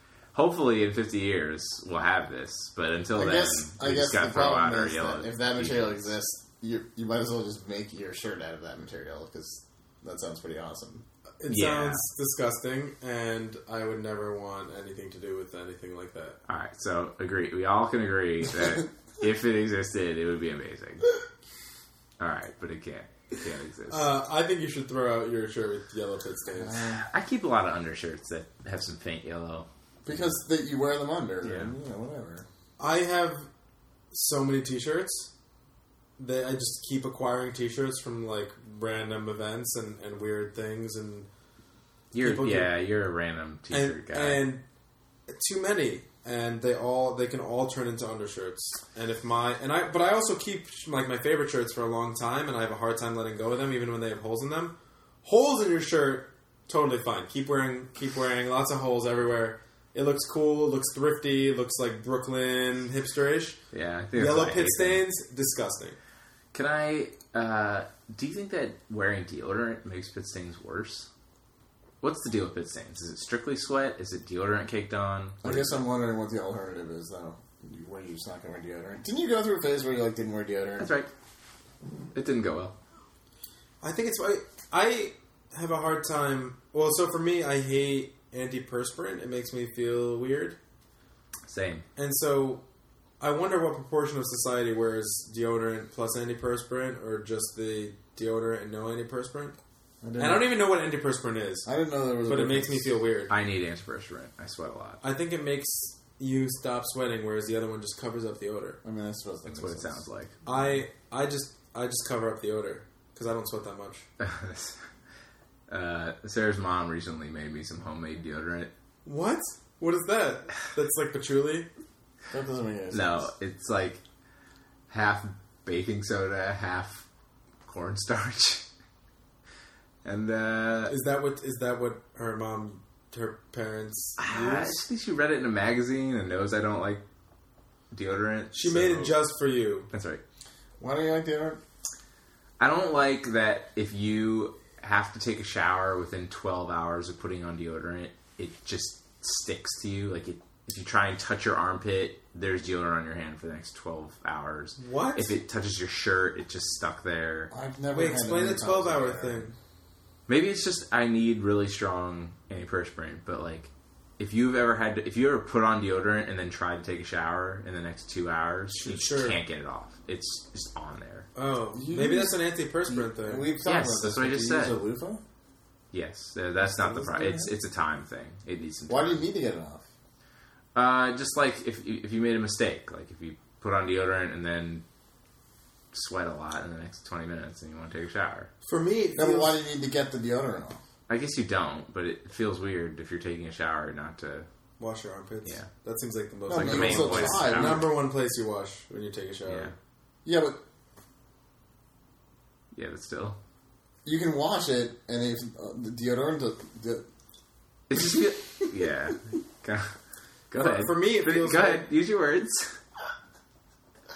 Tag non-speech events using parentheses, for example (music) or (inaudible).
hopefully, in fifty years, we'll have this. But (laughs) until I then, guess we I guess just the gotta throw out problem our is yellow. that if that material t-shirts. exists, you you might as well just make your shirt out of that material because that sounds pretty awesome. It Yeah. sounds disgusting, and I would never want anything to do with anything like that. All right, so agree. We all (laughs) can agree that if it existed, it would be amazing. All right, but it can't. It can't exist. Uh, I think you should throw out your shirt with yellow Ah, pit stains. I keep a lot of undershirts that have some faint yellow. Because that you wear them under, Yeah. and, you know, whatever. I have so many T-shirts that I just keep acquiring T-shirts from like random events and, and weird things, and You're People do. yeah, you're a random and, t-shirt guy. and too many, and they all they can all turn into undershirts. And if my and I, but I also keep like my favorite shirts for a long time, and I have a hard time letting go of them, even when they have holes in them. Holes in your shirt, totally fine. Keep wearing, keep wearing. Lots of holes everywhere. It looks cool. It looks thrifty. Looks like Brooklyn hipsterish. yeah, I think that's Yellow what I pit hate. stains, disgusting. Can I? Uh, do you think that wearing deodorant makes pit stains worse? What's the deal with pit stains? Is it strictly sweat? Is it deodorant caked on? I guess I'm wondering what the alternative is though. You- Where you're just not gonna wear deodorant. Didn't you go through a phase where you like didn't wear deodorant? That's right. It didn't go well. I think it's I, I have a hard time. Well, so for me, I hate antiperspirant. It makes me feel weird, Same. and so I wonder what proportion of society wears deodorant plus antiperspirant, or just the deodorant and no antiperspirant. didn't, And e- I don't even know what antiperspirant is, I didn't know there was. a but it makes me difference. feel weird. I need antiperspirant. I sweat a lot. I think it makes you stop sweating, whereas the other one just covers up the odor. I mean, I suppose that That's makes what it sense. sounds like. (laughs) I I just I just cover up the odor because I don't sweat that much. uh, Sarah's mom recently made me some homemade deodorant. What? What is that? That's like patchouli. That doesn't make any sense. No, it's like half baking soda, half cornstarch. (laughs) And uh, Is that what is that what her mom her parents I used? just think she read it in a magazine and knows I don't like deodorant. She so- made it just for you. That's right. Why do you like deodorant? I don't like that if you have to take a shower within 12 hours of putting on deodorant, it just sticks to you. Like, it, if you try and touch your armpit, there's deodorant on your hand for the next 12 hours. What? If it touches your shirt, it just stuck there. I've never. Wait, had explain any the twelve hour problems with thing. Maybe it's just I need really strong antiperspirant, but like, if you've ever had to, if you ever put on deodorant and then tried to take a shower in the next two hours, you just Sure. can't get it off. It's just on there. Oh, You maybe use- that's an deodorant. antiperspirant thing. We've talked Yes, about this. that's what I but just do you said. Use a loofah? Yes, uh, that's not the Is problem. there- It's it's a time thing. It needs some. Why time. do you need to get it off? Uh, just like if you- if you made a mistake, like if you put on deodorant and then sweat a lot in the next twenty minutes, and you want to take a shower. For me, it No, but feels- why do you need to get the deodorant off? I guess you don't, but it feels weird if you're taking a shower not to. wash your armpits. Yeah. that seems like the most No, Like but the you main also place. try. I'm- number one place you wash when you take a shower. Yeah, Yeah, but yeah, but still, you can wash it, and if uh, the deodorant, the, the, it's just (laughs) feel- yeah. Go, go For- ahead. for me, it Go feels ahead. like- Use your words.